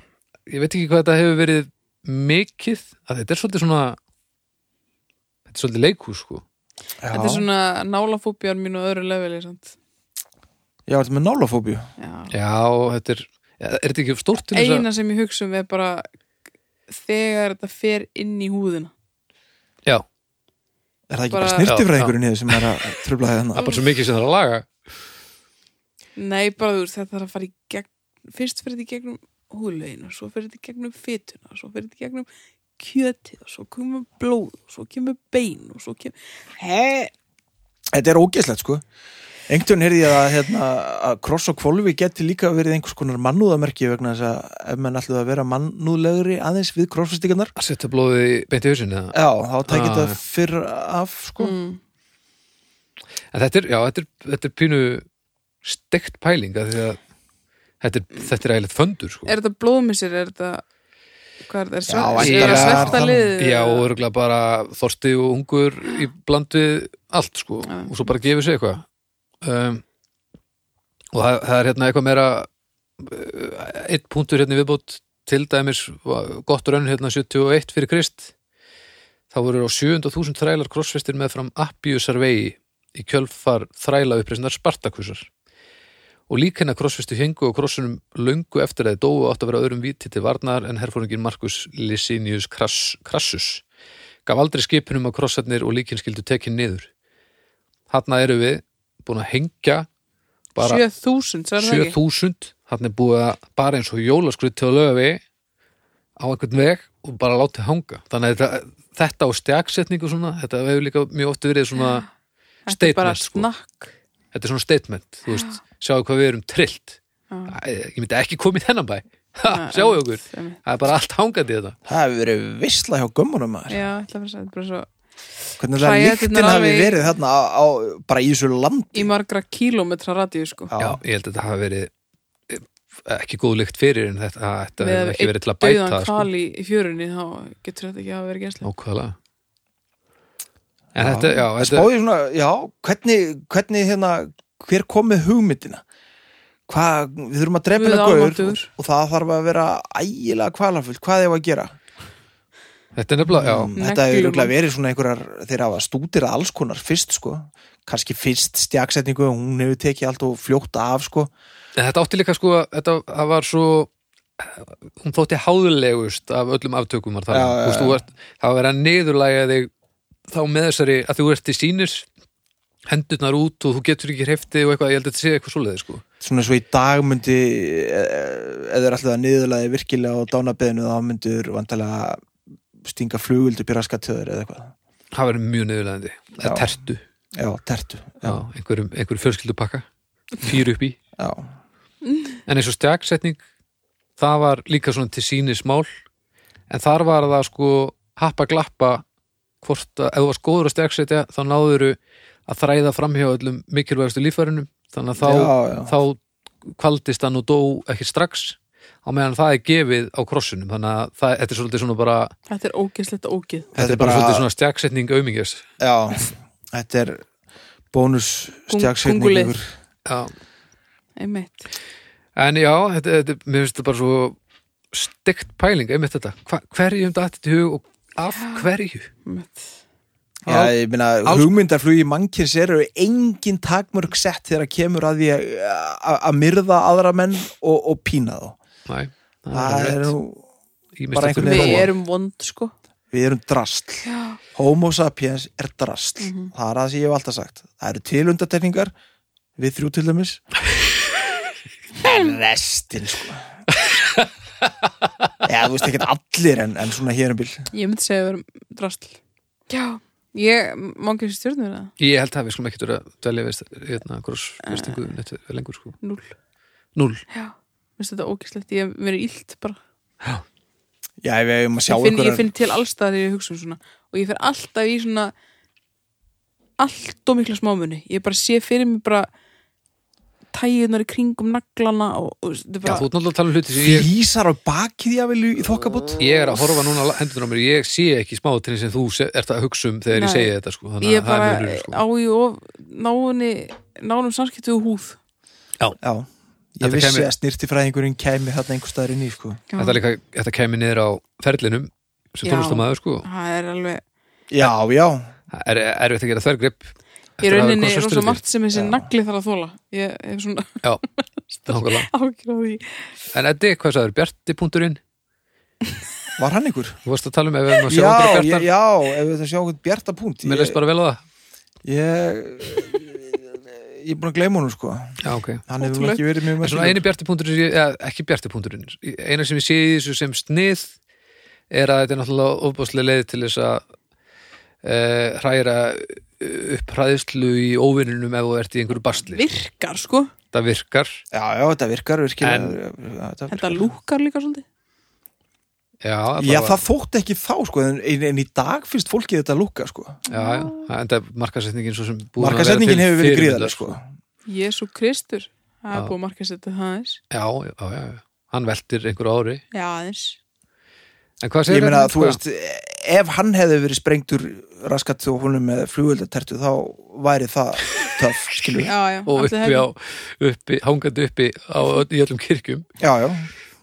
ég veit ekki hvað þetta hefur verið mikið að þetta er svolítið svona þetta er svolítið leikhús sko já Þetta er svona nálafóbjar mín og öðru leveli sant? Já, þetta er með nálafóbíu Já. já, og þetta er, ja, er þetta ekki stórt til þess að Eina sem ég hugsa um er bara þegar þetta fer inn í húðina já, Er það ekki Bara- bara, snirtifræðingurinn í þessu sem er að trubla það það hérna er bara svo mikið sem það er að laga Nei, bara þú veist, þetta þarf að fara í gegn fyrst fyrir þetta í gegnum húðlegin og svo fyrir þetta í gegnum fytuna og svo fyrir þetta í gegnum kjötið og svo kemur blóð og svo kemur bein og svo kemur He, Þetta er ógeðslegt sko Engtjón heyrði ég að, hérna, að kross og kvolfi geti líka verið einhvers konar mannúðamerki vegna þess að ef menn ætlaði að vera mannúðlegri aðeins við krossfestíkarnar að setja blóðið í- beint í hausinu eða Já, þá Ah, tækir já. þetta fyrr af sko mm, En þetta er, já, þetta er, þetta er pínu steikt pæling að því að þetta er, þetta er eiginlega föndur, sko. er þetta blóðmissir, er þetta hvað er Já, þetta, en er þetta bara- sverta liðið Já, og eða- örgulega bara þorsti og hungur í bland við allt, sko, Já. og svo bara gefur sig eitthvað. Um, og það, það er hérna eitthvað meira, uh, einn punktur hérna í viðbót, til dæmis var gott raun hérna 71 fyrir Krist, þá voru á 700.000 þrælar krossfestir með fram Appiusar vegi í kjölfar þræla uppreisnar Spartakusar. og lík hennar krossfestu hengu og krossunum löngu eftir að þið dóu átt að vera öðrum viti til varnar en herfóringin Markus Licinius Crass, Crassus gaf aldrei skipunum að krossarnir og líkin skildu tekin niður. Þarna eru við búin að hengja bara 7000, sagði það ekki 7000 þarna er búið að bara eins og jólaskrutt til að löga við á einhvern veg og bara látið hanga. Þannig að þetta, þetta og stjaksetningu svona, þetta hefur líka mjög oft verið svona Þetta er bara statement, sko. snakk þetta er svona statement þú veist, sjáu hvað við erum trillt Já. Æ, ég myndi ekki koma í þennan bæ ha, Nei, sjáu en- okkur, einmitt. það er bara allt hangandi í þetta Það hefur verið vissla hjá gömmunum maður Já, ætla að fara að segja, þetta er bara svo Hvernig það Hræ- líktinn hafi alveg- verið þarna á, á, bara í þessu landi í margra kílómetra radíu sko Já, já, ég held að þetta hafi verið eh, ekki góð lykt fyrir en þetta, að þetta Með hefur ekki verið til að bæta dauðan það, sko. kval í, í fjörunni þá getur þetta ekki að vera gæslega nákvæmlega en þetta, já, þetta Spáði svona, já, hvernig, hvernig hérna, hver kom með hugmyndina? Hvað, við þurfum að drepa Guð hérna gaur og, almáttugur. og það þarf að vera ægilega kvalafullt, hvað hefur að gera? Mm, þetta er nefnilega, já, Þetta Neglum. hefur örugglega verið svona einhverjar þeir hafa stútir alls konar fyrst sko kannski fyrst stjaksetningu hún hefur tekið allt og fljótt af sko en þetta átti líka sko, þetta það var svo hún þótti háðulegust af öllum aftökum var það, Já, já, Þú veist, þú ert, það var að niðurlæga þig þá með þessari að þú ert í sínir hendurnar út og þú getur ekki hrefti og eitthvað, ég held að þetta sé eitthvað svoleiði sko. svona svo í dag myndi eh, eða er alltaf að niðurlaði virkilega á dánabeðinu þá myndur vandalega stinga fluguldu piraskatöður eða eitthvað það verður mjög niðurlægandi eða Já. tertu, já, já, tertu já, einhverjum, einhverjum fjölskyldupakka fyrir upp í, já, en eins og stjaksetning það var líka svona til sínismál en þar var það sko happa glappa hvort að ef þú varst góður að stjaksetja þá náðuru að þræða framhjá öllum mikilvægastu lífærinum þannig að já, þá, já. þá kvaldist hann og dó ekki strax á meðan það er gefið á krossunum þannig að það, þetta er svolítið svona bara þetta, Þetta er ógeðslegt ógeð. er bara svolítið svona stjagsetning aumingjast já, þetta er bónus Kung- stjagsveitningur kóngulið. já. Einmitt. en já, þetta, þetta, mér finnst þetta bara svo stekt pæling, einmitt þetta Hva, hverjum dætti til hug og af hverju Einmitt. já, ég meina, Alls- hugmyndarflugi mannkins eru engin takmörg sett þegar kemur að því að- að að myrða aðra menn og, og pína þá Nei, það er nú, bara einhvern Við veginn. erum vond, sko. við erum drastl homo sapiens er drastl Mhm. það er það sem ég hef alltaf sagt það eru tilundatekningar, við þrjú til dæmis En restin sko Já, þú veist ekki allir en, en svona hér um bíl Ég myndi segja að við erum drastl. Já. Ég, má ekki þessi stjórnir það? Ég held að við skulum ekkert vera að dvelja veist, hérna, krossfestingu Eh. uh, lengur sko. Núl. Núl Já. Mér finnst þetta ógeðslegt. Ég mér er illt bara. Já, ef við hefum að sjá Ég finn, ykkur ég finn til allstað þegar ég hugsa um svona. Og ég fer alltaf í svona allt og mikla smámunni. Ég bara sé fyrir mig bara tæjunar í kringum naglana og, og þetta Já, er bara... þú ert náttúrulega að tala um hluti sem ég, flýsar á bakið ég vil í þokkabútt ég er að horfa núna á hendur á mér, ég sé ekki smáatriðin sem þú se- ert að hugsa um þegar ég Nei. segi þetta sko. Þannig ég að það bara er mjög rugl, sko. á í of náunni, nánum samskiptu og húð Já, ég Þetta vissi kæmi- að snirtifræðingurinn kæmi þarna einhver staðar inn í sko. Já. Þetta, er líka, þetta kemur niður á ferlinum sem Já. tónlistamæður sko. það er alveg Já, já, Það er erfitt að gera þvergrip að í hafa rauninni krossfest rosa hluti. margt sem þessi Já. nagli þarf að þóla ég hef svona Já, sko. nákvæmlega. ágjur á því En Eddi, hvað sagður, Bjarti.in var hann ykkur? Þú varst að tala um ef við erum að sjá Já, okkur ég, Bjartar já, ef við það sjá okkur bjarta punkt Mér leist bara vel á það Ég, ég er búin að gleyma honum sko Já, ok Hann hefur nú Ótrúlegt. ekki verið mjög En svona merkilegur. eini bjartipunkturinn, sem ég- eða ekki bjartipunkturinn, eina sem ég sé í þessu sem snið er að þetta er náttúrulega ofbáslega leið til þess að e, hræra upp hræðslu í óvinnunum ef þú ert í einhverju bastli. virkar sko, Það virkar, Já, já, þetta virkar virkilega En- Já, þetta virkar. þetta lúkar líka svolítið já, Já, það þótt ekki þá sko en, en en í dag finnst fólkið þetta lúka sko já, já, já, en það er markasetningin svo sem búin að vera til Markasetningin hefur verið fyrirmyndar, gríðarlega sko Jésu Kristur, það er Já. búið að marka setja það aðeins Já, já, já, já, hann veltir einhverju ári. já aðeins, En hvað Ég segir meina, hann, þú sko? veist, ef hann hefði verið sprengtur raskat og húnum með flugöldatertu þá væri það töff, skilur við já já Og allir uppi hefði- á, uppi, hangandi uppi á, í öllum kirkjum. Já, já,